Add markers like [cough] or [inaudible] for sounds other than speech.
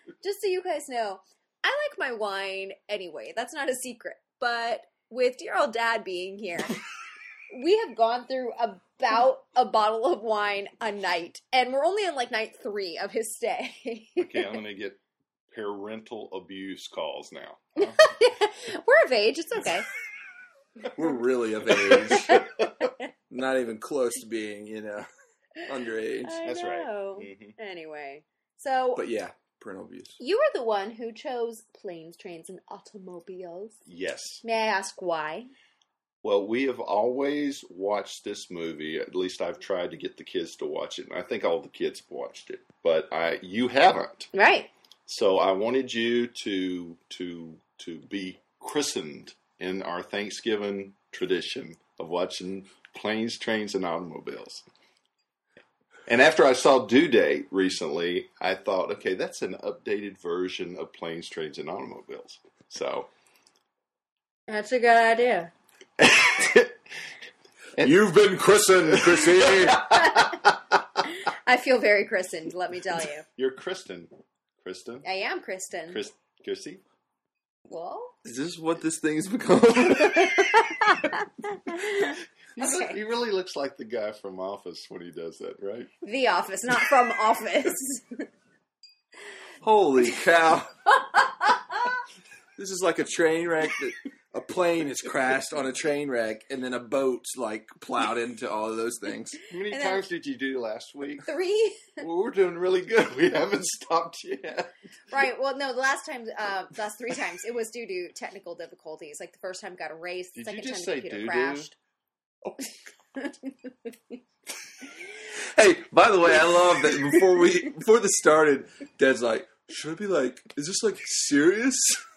Just so you guys know, I like my wine anyway. That's not a secret. But with dear old dad being [laughs] here, we have gone through about a bottle of wine a night, and we're only on like night three of his stay. [laughs] Okay, I'm going to get parental abuse calls now. we're of age, it's okay. We're really [laughs] of age. Not even close to being, you know, underage. I That's right. Oh. know. Mhm. Anyway, so But yeah, parental abuse. You were the one who chose planes, trains, and automobiles. Yes. May I ask why? Well, we have always watched this movie. At least I've tried to get the kids to watch it. And I think all the kids have watched it, but I you haven't. Right. So I wanted you to to to be christened in our Thanksgiving tradition of watching planes, trains, and automobiles. And after I saw Due Date recently, I thought, okay, that's an updated version of planes, trains, and automobiles. So That's a good idea. You've been christened, Chrissy. I feel very christened, let me tell [laughs] you. you're Kristen, Kristen, I am Kristen. Chris, Chrissy. Well, [laughs] Is this what this thing's become? [laughs] okay. He really looks like the guy from Office when he does that, right? The office, not from [laughs] office. Holy cow. this is like a train wreck that a plane has crashed on a train wreck and then a boat's like plowed into all of those things. How many And then- times did you do last week? Three. well, we're doing really good. [laughs] We haven't stopped yet. Right. Well, no. The last time, uh, last three times, it was due to technical difficulties. Like the first time got erased. The Did second you just time, say the computer doo-doo? crashed. Hey, by the way, I love [laughs] that before we before this started, Dad's like, should I be like, is this like [laughs] serious?